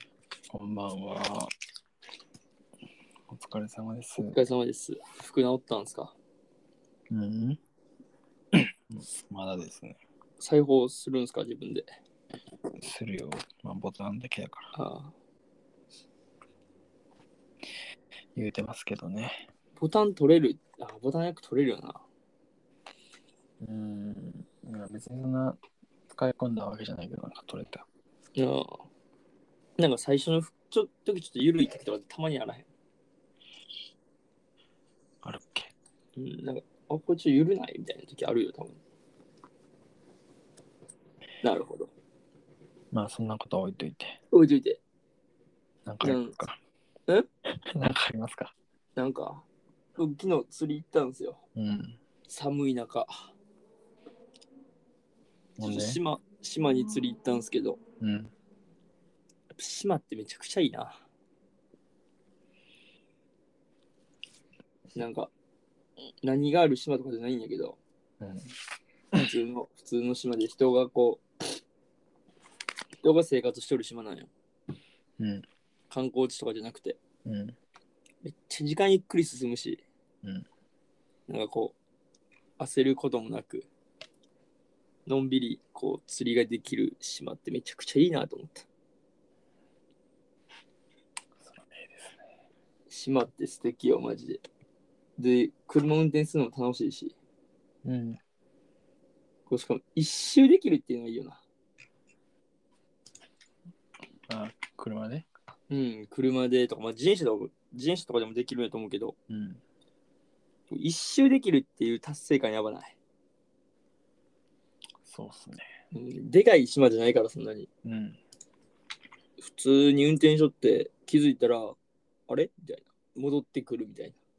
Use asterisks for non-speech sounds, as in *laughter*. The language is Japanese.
こんばんは。お疲れ様です。お疲れ様です。服直ったんですかうん。まだですね。裁縫するんですか自分で。するよ。まあ、ボタンだけだからああ言うてますけどね。ボタン取れる。ああボタンよく取れるよな。うん。いや、別にそんな使い込んだわけじゃないけど、なんか取れた。いやなんか最初の服ちょ時ちょっと緩い時とかたまにあらへん。あるっけうん、なんか、あ、これちょっと緩ないみたいな時あるよ、多分。なるほど。まあ、そんなことは置いといて。置いといて。なんかありますかうん *laughs* なんかありますかなんか、僕昨日釣り行ったんですよ。うん。寒い中。ちなょっんとで島、島に釣り行ったんですけど、うん。島ってめちゃくちゃいいな。 *laughs* なんか、何がある島とかじゃないんやけど、うん。普通の、 *laughs* 普通の島で人がこう、人が生活してる島なんよ。うん。観光地とかじゃなくて、うん。めっちゃ時間ゆっくり進むし、うんなんかこう、焦ることもなく、のんびりこう釣りができる島ってめちゃくちゃいいなと思った。それはいいですね。島って素敵よ、マジで。で、車運転するのも楽しいし、うん。こうしかも一周できるっていうのがいいよな。あ、車でうん、車でとか、まあ、自転車とかも自転車とかでもできるんやと思うけど、うん。一周できるっていう達成感やばない。そうっすね。うん、でかい島じゃないから、そんなに。うん。普通に運転しとって気づいたら、あれみたいな。戻ってくるみたいな。